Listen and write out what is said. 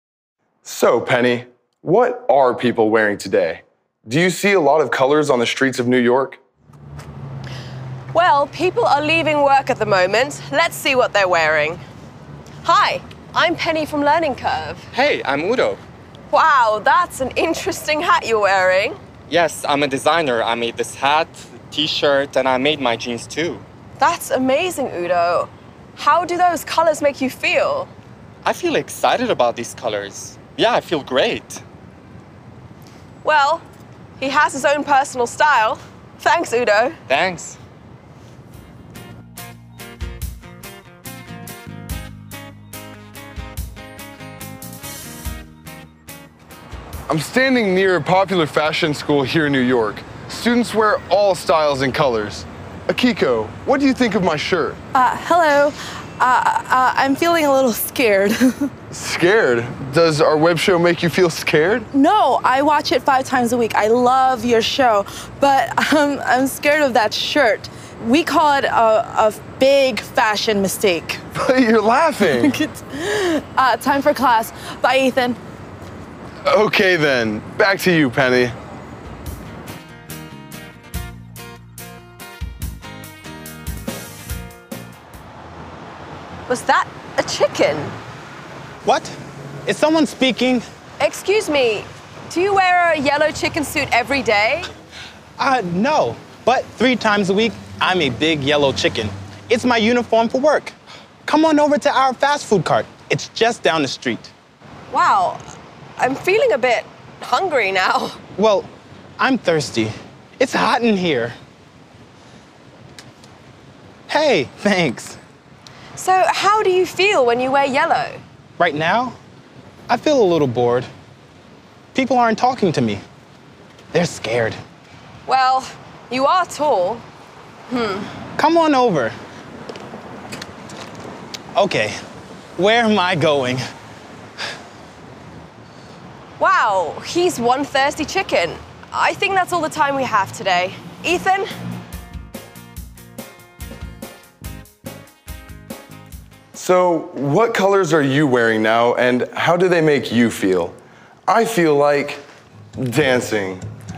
So, Penny, what are people wearing today? Do you see a lot of colors on the streets of New York? Well, people are leaving work at the moment. Let's see what they're wearing. Hi, I'm Penny from Learning Curve. Hey, I'm Udo. Wow, that's an interesting hat you're wearing. Yes, I'm a designer. I made this hat, t shirt, and I made my jeans too. That's amazing, Udo. How do those colors make you feel? I feel excited about these colors. Yeah, I feel great. Well, he has his own personal style. Thanks, Udo. Thanks. I'm standing near a popular fashion school here in New York. Students wear all styles and colors. Akiko, what do you think of my shirt? Uh, hello. Uh, uh, I'm feeling a little scared. Scared? Does our web show make you feel scared? no, I watch it five times a week. I love your show, but um, I'm scared of that shirt. We call it a, a big fashion mistake. But you're laughing. Uh, time for class. Bye, Ethan. okay, then. Back to you, Penny. Was that a chicken? What? Is someone speaking? Excuse me, do you wear a yellow chicken suit every day? Uh, no. But three times a week, I'm a big yellow chicken. It's my uniform for work. Come on over to our fast food cart. It's just down the street. Wow, I'm feeling a bit hungry now. Well, I'm thirsty. It's hot in here. Hey, thanks. So, how do you feel when you wear yellow? Right now, I feel a little bored. People aren't talking to me. They're scared. Well, you are tall. Come on over. Okay, where am I going? Wow, he's one thirsty chicken. I think that's all the time we have today. Ethan? So, what colors are you wearing now, and how do they make you feel? I feel like dancing.